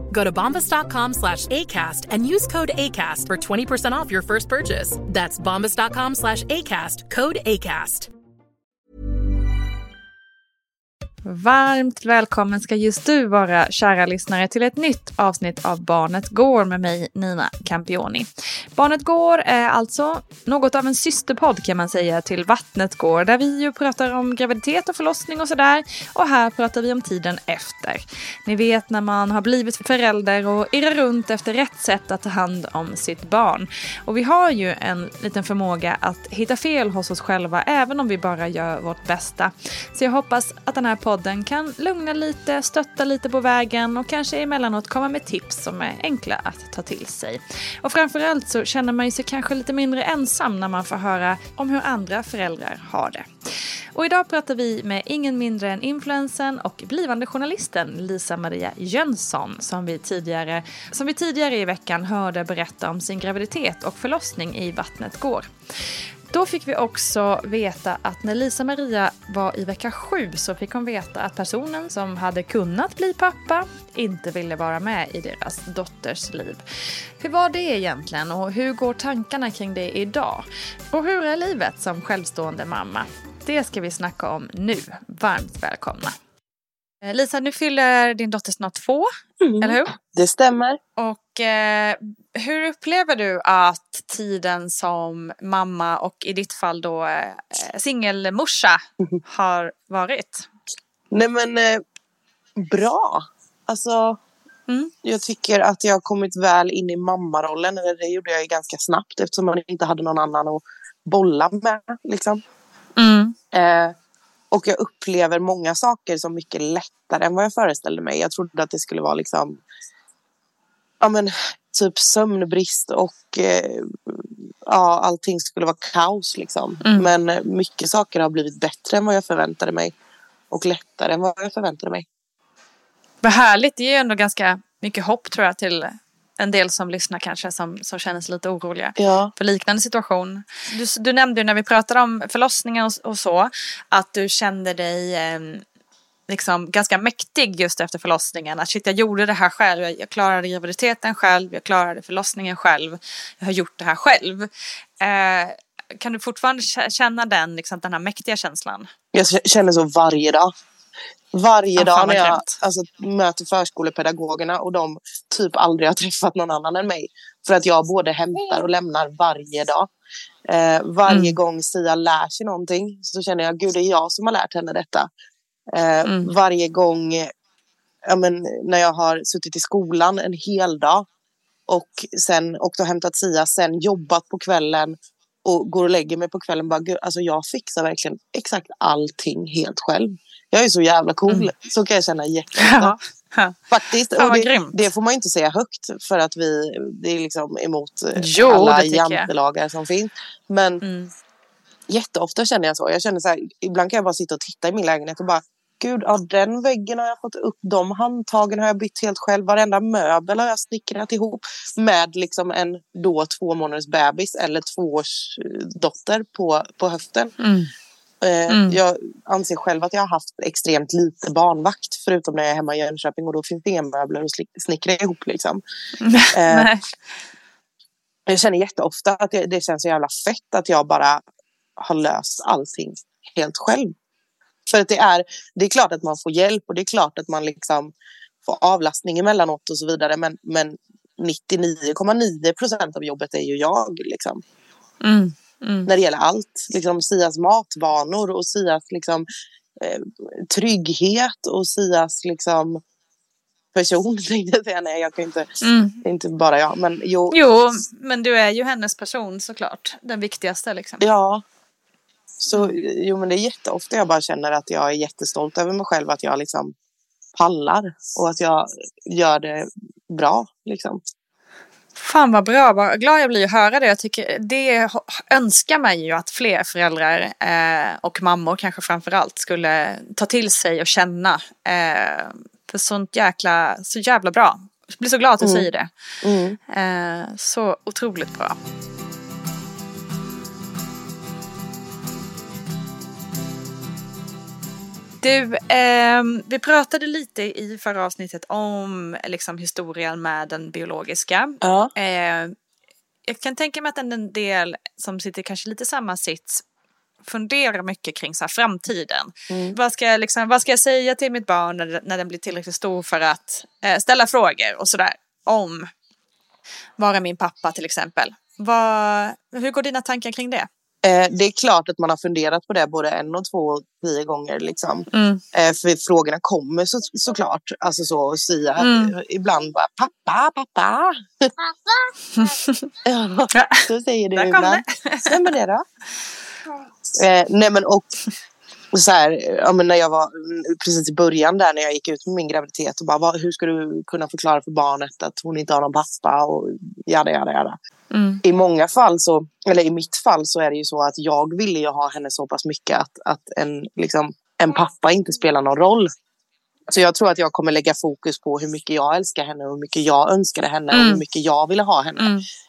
Go to bombas.com slash ACAST and use code ACAST for 20% off your first purchase. That's bombas.com slash ACAST, code ACAST. Varmt välkommen ska just du vara, kära lyssnare, till ett nytt avsnitt av Barnet Går med mig, Nina Campioni. Barnet Går är alltså något av en systerpodd kan man säga till Vattnet Går, där vi ju pratar om graviditet och förlossning och sådär. Och här pratar vi om tiden efter. Ni vet när man har blivit förälder och irrar runt efter rätt sätt att ta hand om sitt barn. Och vi har ju en liten förmåga att hitta fel hos oss själva, även om vi bara gör vårt bästa. Så jag hoppas att den här podden podden kan lugna lite, stötta lite på vägen och kanske emellanåt komma med tips som är enkla att ta till sig. Och framförallt så känner man sig kanske lite mindre ensam när man får höra om hur andra föräldrar har det. Och idag pratar vi med ingen mindre än influensen och blivande journalisten Lisa Maria Jönsson som vi, tidigare, som vi tidigare i veckan hörde berätta om sin graviditet och förlossning i Vattnet går. Då fick vi också veta att när Lisa Maria var i vecka sju så fick hon veta att personen som hade kunnat bli pappa inte ville vara med i deras dotters liv. Hur var det egentligen och hur går tankarna kring det idag? Och hur är livet som självstående mamma? Det ska vi snacka om nu. Varmt välkomna! Eh, Lisa, nu fyller din dotter snart två, mm. eller hur? Det stämmer. Och eh, hur upplever du att tiden som mamma och i ditt fall då eh, singelmorsa mm. har varit? Nej men eh, bra. Alltså mm. jag tycker att jag har kommit väl in i mammarollen. Det gjorde jag ju ganska snabbt eftersom man inte hade någon annan att bolla med. Liksom. Mm. Eh, och jag upplever många saker som mycket lättare än vad jag föreställde mig. Jag trodde att det skulle vara liksom ja, men, typ sömnbrist och eh, ja, allting skulle vara kaos. Liksom. Mm. Men mycket saker har blivit bättre än vad jag förväntade mig och lättare än vad jag förväntade mig. Vad härligt. Det ger ändå ganska mycket hopp tror jag till en del som lyssnar kanske som, som känner sig lite oroliga ja. för liknande situation. Du, du nämnde ju när vi pratade om förlossningar och, och så att du kände dig eh, liksom ganska mäktig just efter förlossningen. Att shit, jag gjorde det här själv. Jag klarade graviditeten själv. Jag klarade förlossningen själv. Jag har gjort det här själv. Eh, kan du fortfarande känna den, liksom, den här mäktiga känslan? Jag känner så varje dag. Varje dag när jag alltså, möter förskolepedagogerna och de typ aldrig har träffat någon annan än mig. För att jag både hämtar och lämnar varje dag. Eh, varje Mm. gång Sia lär sig någonting så känner jag gud det är jag som har lärt henne detta. Eh, Mm. Varje gång ja, men, när jag har suttit i skolan en hel dag och sen åkt och hämtat Sia, sen jobbat på kvällen och går och lägger mig på kvällen. Bara, gud, alltså jag fixar verkligen exakt allting helt själv. Jag är så jävla cool. Så kan jag känna jätteofta. Ja. Faktiskt. Och det, det får man inte säga högt för att vi det är liksom emot eh, Jo, alla jag. jantelagar som finns. Men Mm. jätteofta känner jag så. Jag känner så här, ibland kan jag bara sitta och titta i min lägenhet och bara Gud, ja, den väggen har jag fått upp, de handtagen har jag bytt helt själv, varenda möbel har jag snickrat ihop med liksom en då två månaders bebis eller tvåårs eh, på, på höften. Mm. Eh, Mm. Jag anser själv att jag har haft extremt lite barnvakt förutom när jag är hemma i Jönköping och då finns det inga möbler att snickra ihop. Liksom. Eh, Nej. jag känner jätteofta att det, det känns så jävla fett att jag bara har löst allting helt själv. För att det är, det är klart att man får hjälp och det är klart att man liksom får avlastning emellanåt och så vidare. Men, men 99,9 procent av jobbet är ju jag. Liksom. Mm. Mm. När det gäller allt. Liksom Sias matvanor och Sias liksom, eh, trygghet och Sias liksom, person. Tänkte jag säga. Nej, jag kan inte, Mm. inte bara jag. Men jo, Jo, men du är ju hennes person såklart. Den viktigaste liksom. Ja. Så jo, men det är jätteofta jag bara känner att jag är jättestolt över mig själv. Att jag liksom pallar och att jag gör det bra. Liksom. Fan vad bra, vad glad jag blir att höra det. Jag tycker det önskar man ju att fler föräldrar eh, och mammor kanske framför allt skulle ta till sig och känna. Eh, för sånt jäkla, så jävla bra. Jag blir så glad att du Mm. säger det. Mm. Eh, så otroligt bra. Du, ehm, vi pratade lite i förra avsnittet om liksom, historien med den biologiska. Ja. Eh, jag kan tänka mig att en- del som sitter kanske lite samma sits funderar mycket kring så här, framtiden. Mm. Vad, ska jag, liksom, vad ska jag säga till mitt barn när, när den blir tillräckligt stor för att eh, ställa frågor och sådär om vara min pappa till exempel. Vad, hur går dina tankar kring det? Eh, det är klart att man har funderat på det både en och två och tio gånger. Liksom. Mm. Eh, för frågorna kommer så, såklart. Alltså så och Sia Mm. ibland bara pappa, pappa. ja, så säger du Där ibland. Är det då? Eh, nej men och så här, ja, men när jag var mm, precis i början där när jag gick ut med min graviditet och bara vad, hur ska du kunna förklara för barnet att hon inte har någon pappa och jada jada jada. Mm. I många fall så, eller i mitt fall så är det ju så att jag ville ju ha henne så pass mycket att, att en, liksom, en pappa inte spelar någon roll. Så jag tror att jag kommer lägga fokus på hur mycket jag älskar henne och hur mycket jag önskade henne och Mm. hur mycket jag ville ha henne. Mm.